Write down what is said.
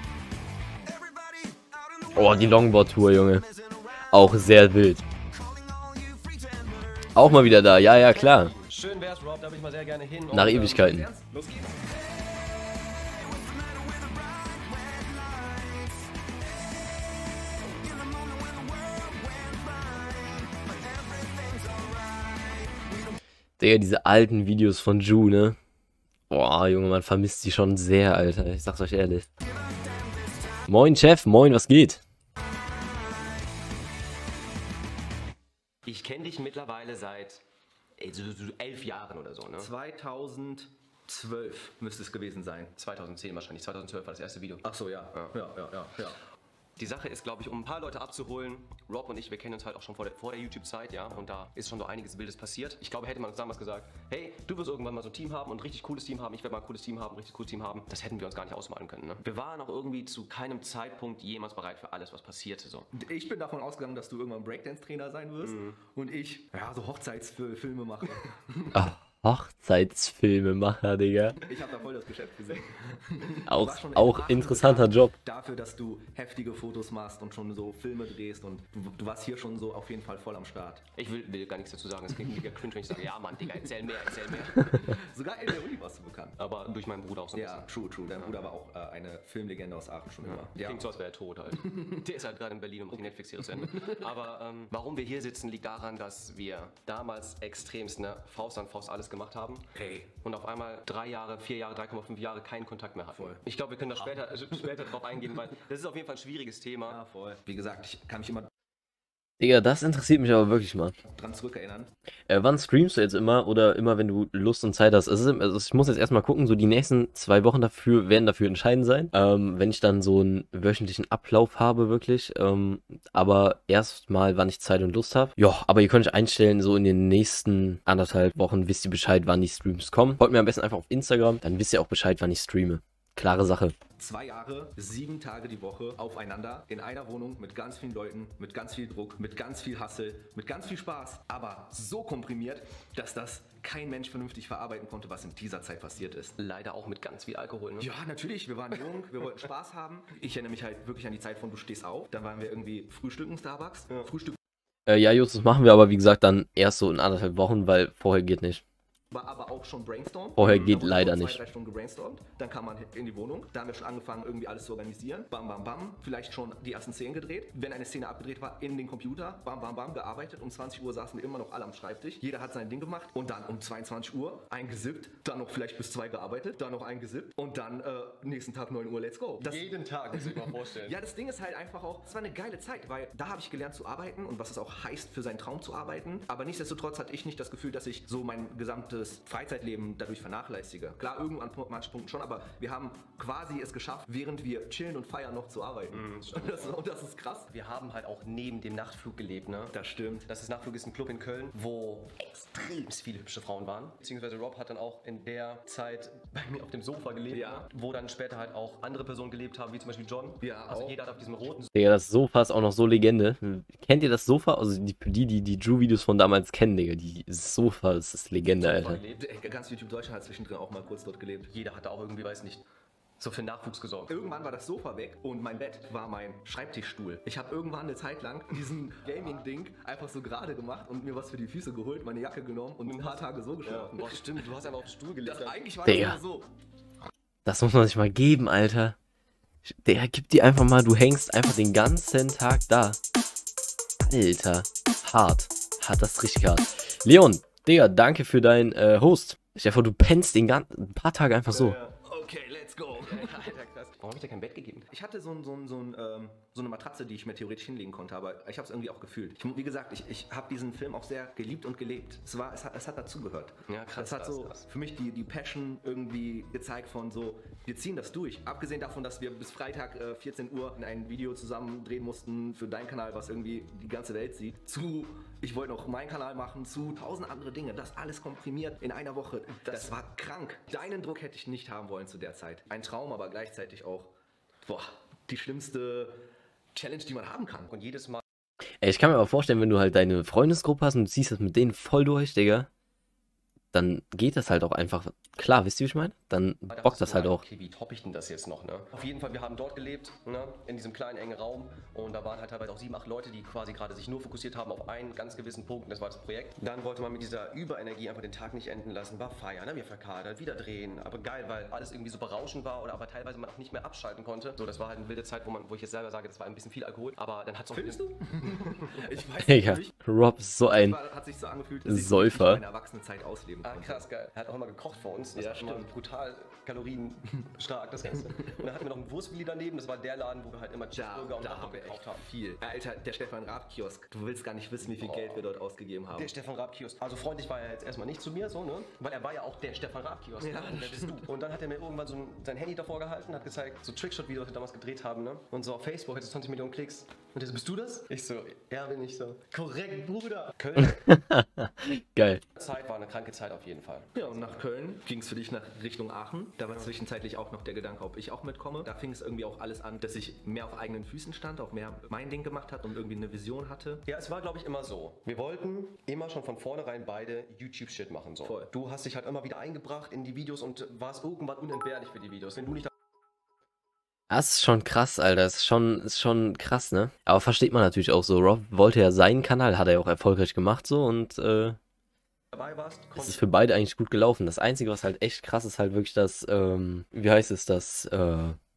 Oh, die Longboard-Tour, Junge. Auch sehr wild. Auch mal wieder da, ja, ja, klar. Schön wär's, Rob, da bin ich mal sehr gerne hin. Nach Und, ähm, Ewigkeiten. Los geht's. Digga, diese alten Videos von Ju, ne? Boah, Junge, man vermisst sie schon sehr, Alter. Ich sag's euch ehrlich. Moin, Chef, moin, was geht? Ich kenne dich mittlerweile seit so elf Jahren oder so, ne? 2012 müsste es gewesen sein. 2010 wahrscheinlich. 2012 war das erste Video. Ach so, ja. Ja, ja, ja, ja. ja. Die Sache ist, glaube ich, um ein paar Leute abzuholen, Rob und ich, wir kennen uns halt auch schon vor der, vor der YouTube-Zeit, ja, und da ist schon so einiges Wildes passiert. Ich glaube, hätte man uns damals gesagt, hey, du wirst irgendwann mal so ein Team haben und ein richtig cooles Team haben, ich werde mal ein cooles Team haben, ein richtig cooles Team haben, das hätten wir uns gar nicht ausmalen können. Ne? Wir waren auch irgendwie zu keinem Zeitpunkt jemals bereit für alles, was passierte. So. Ich bin davon ausgegangen, dass du irgendwann Breakdance-Trainer sein wirst und ich, ja, so Hochzeitsfilme mache. Ach, Hochzeitsfilmemacher, Digga. ich habe da voll das Geschäft gesehen. Auch, warst schon in auch interessanter Job. Dafür, dass du heftige Fotos machst und schon so Filme drehst und du, du warst hier schon so auf jeden Fall voll am Start. Ich will, will gar nichts dazu sagen, es klingt mega cringe, wenn ich sage, ja Mann, Digga, erzähl mehr, erzähl mehr. Sogar in der Uni warst du bekannt. Aber durch meinen Bruder auch so ein Ja, true, true. Dein Bruder war auch äh, eine Filmlegende aus Aachen schon immer. bisschen. Klingt so, als wäre er tot halt. Der ist halt gerade in Berlin und macht die Netflix-Serie zu Ende. Aber ähm, warum wir hier sitzen, liegt daran, dass wir damals extremst ne, Faust an Faust alles gemacht haben. Hey. und auf einmal drei Jahre, vier Jahre, 3,5 Jahre keinen Kontakt mehr hatten. Voll. Ich glaube, wir können da später, äh, später drauf eingehen, weil das ist auf jeden Fall ein schwieriges Thema. Ja, voll. Wie gesagt, ich kann mich immer Digga, das interessiert mich aber wirklich mal. dran zurückerinnern. Äh, wann streamst du jetzt immer oder immer, wenn du Lust und Zeit hast? Im- also ich muss jetzt erstmal gucken, so die nächsten zwei Wochen dafür werden dafür entscheidend sein, ähm, wenn ich dann so einen wöchentlichen Ablauf habe, wirklich. Ähm, aber erstmal, wann ich Zeit und Lust habe. Ja, aber ihr könnt euch einstellen, so in den nächsten anderthalb Wochen wisst ihr Bescheid, wann die Streams kommen. Folgt mir am besten einfach auf Instagram, dann wisst ihr auch Bescheid, wann ich streame. Klare Sache. Zwei Jahre, sieben Tage die Woche aufeinander in einer Wohnung mit ganz vielen Leuten, mit ganz viel Druck, mit ganz viel Hassel, mit ganz viel Spaß, aber so komprimiert, dass das kein Mensch vernünftig verarbeiten konnte, was in dieser Zeit passiert ist. Leider auch mit ganz viel Alkohol. Ne? Ja, natürlich, wir waren jung, wir wollten Spaß haben. Ich erinnere mich halt wirklich an die Zeit von du stehst auf. Dann waren wir irgendwie frühstücken Starbucks. Frühstück Äh, ja, Justus, machen wir aber, wie gesagt, dann erst so in anderthalb Wochen, weil vorher geht nicht. War aber auch schon brainstorm. Vorher geht leider so nicht. Zwei, drei Stunden gebrainstormt. Dann kam man in die Wohnung. Da haben wir schon angefangen, irgendwie alles zu organisieren. Bam, bam, bam. Vielleicht schon die ersten Szenen gedreht. Wenn eine Szene abgedreht war, in den Computer. Bam, bam, bam. Gearbeitet. Um 20 Uhr saßen wir immer noch alle am Schreibtisch. Jeder hat sein Ding gemacht. Und dann um 22 Uhr eingesippt. Dann noch vielleicht bis zwei gearbeitet. Dann noch eingesippt. Und dann äh, nächsten Tag 9 Uhr, let's go. Das, Jeden Tag, muss ich mal vorstellen. ja, das Ding ist halt einfach auch, es war eine geile Zeit, weil da habe ich gelernt zu arbeiten und was es auch heißt, für seinen Traum zu arbeiten. Aber nichtsdestotrotz hatte ich nicht das Gefühl, dass ich so mein gesamtes Freizeitleben dadurch vernachlässige. Klar, irgendwo an manchen Punkten schon, aber wir haben quasi es geschafft, während wir chillen und feiern, noch zu arbeiten. und, das, und das ist krass. Wir haben halt auch neben dem Nachtflug gelebt, ne? Das stimmt. Das ist Nachtflug ist ein Club in Köln, wo extrem viele hübsche Frauen waren. Beziehungsweise Rob hat dann auch in der Zeit bei mir auf dem Sofa gelebt, Ja. wo dann später halt auch andere Personen gelebt haben, wie zum Beispiel John. Ja, also auch. jeder hat auf diesem roten Digga, das Sofa ist auch noch so Legende. Kennt ihr das Sofa? Also die, die, die, die Drew-Videos von damals kennen, Digga. Die das Sofa, das ist Legende, Sofa Alter. Ganz YouTube Deutschland hat zwischendrin auch mal kurz dort gelebt. Jeder hat da auch irgendwie, weiß nicht, so für Nachwuchs gesorgt. Irgendwann war das Sofa weg und mein Bett war mein Schreibtischstuhl. Ich habe irgendwann eine Zeit lang diesen Gaming-Ding einfach so gerade gemacht und mir was für die Füße geholt, meine Jacke genommen und ein paar Tage so geschlafen. Boah, stimmt, du hast einfach auf den Stuhl gelegt. Das, eigentlich war Digga. das immer so. Das muss man sich mal geben, Alter. Der gibt dir einfach mal, du hängst einfach den ganzen Tag da. Alter, hart. Hart, das ist richtig hart. Leon, Digga, danke für deinen äh, Host. Stell dir vor, du pennst den ganzen, ein paar Tage einfach so. Okay, let's go. Alter, krass. Warum hab ich dir kein Bett gegeben? Ich hatte so, ein, so, ein, so, ein, ähm, so eine Matratze, die ich mir theoretisch hinlegen konnte, aber ich habe es irgendwie auch gefühlt. Ich, wie gesagt, ich, ich habe diesen Film auch sehr geliebt und gelebt. Es, war, es, hat, es hat dazugehört. Ja, krass, Es hat krass, so krass. für mich die, die Passion irgendwie gezeigt von so, wir ziehen das durch. Abgesehen davon, dass wir bis Freitag äh, 14 Uhr in ein Video zusammen drehen mussten für deinen Kanal, was irgendwie die ganze Welt sieht, zu, ich wollte noch meinen Kanal machen, zu tausend andere Dinge. Das alles komprimiert in einer Woche. Das, war krank. Deinen Druck hätte ich nicht haben wollen zu der Zeit. Ein Traum, aber gleichzeitig auch, boah, die schlimmste Challenge, die man haben kann. Und jedes Mal Ey, ich kann mir aber vorstellen, wenn du halt deine Freundesgruppe hast und du ziehst das mit denen voll durch, Digga, dann geht das halt auch einfach. Klar, wisst ihr, wie ich meine? Dann bockt das halt auch. Okay, wie toppe ich denn das jetzt noch, ne? Auf jeden Fall, wir haben dort gelebt, ne? In diesem kleinen, engen Raum. Und da waren halt teilweise auch sieben, acht Leute, die quasi gerade sich nur fokussiert haben auf einen ganz gewissen Punkt. Und das war das Projekt. Dann wollte man mit dieser Überenergie einfach den Tag nicht enden lassen. War feiern, ne? Wir verkadert, wieder drehen. Aber geil, weil alles irgendwie so berauschend war oder aber teilweise man auch nicht mehr abschalten konnte. So, das war halt eine wilde Zeit, wo man, wo ich jetzt selber sage, das war ein bisschen viel Alkohol. Aber dann hat's auch. Findest du? ich weiß nicht. Rob ist so ein. War, hat sich so angefühlt, dass ich Säufer. meine Erwachsenenzeit ausleben Ah, konnte. krass, geil. Er hat auch immer gekocht für uns. Das Ja, stimmt. brutal kalorienstark, das Ganze. Und dann hatten wir noch einen Wurstwilli daneben. Das war der Laden, wo wir halt immer Da, Cheeseburger und da Hotdog haben wir gekauft haben. viel. Alter, der Stefan Raab-Kiosk. Du willst gar nicht wissen, wie viel Geld wir dort ausgegeben haben. Der Stefan Raab-Kiosk. Also freundlich war er jetzt erstmal nicht zu mir, so, ne? Weil er war ja auch der Stefan Raab-Kiosk. Ja, ne? Und der bist du. Und dann hat er mir irgendwann so ein, sein Handy davor gehalten, hat gezeigt, so Trickshot-Videos, die wir damals gedreht haben, ne? Und so auf Facebook hätte es 20 Millionen Klicks. Und er so, bist du das? Ich so, ja, bin ich so. Korrekt, Bruder. Köln. Geil. Zeit war eine kranke Zeit auf jeden Fall. Ja, und nach Köln ging es für dich nach Richtung Aachen. Da war zwischenzeitlich auch noch der Gedanke, ob ich auch mitkomme. Da fing es irgendwie auch alles an, dass ich mehr auf eigenen Füßen stand, auch mehr mein Ding gemacht hat und irgendwie eine Vision hatte. Ja, es war, glaube ich, immer so. Wir wollten immer schon von vornherein beide YouTube-Shit machen. So. Voll. Du hast dich halt immer wieder eingebracht in die Videos und warst irgendwann unentbehrlich für die Videos. Wenn du nicht Das ist schon krass, Alter. Das ist schon, ist schon krass, ne? Aber versteht man natürlich auch so. Rob wollte ja seinen Kanal, hat er ja auch erfolgreich gemacht so und äh, dabei warst, es ist für beide eigentlich gut gelaufen. Das Einzige, was halt echt krass ist, halt wirklich das, ähm, wie heißt es, dass äh,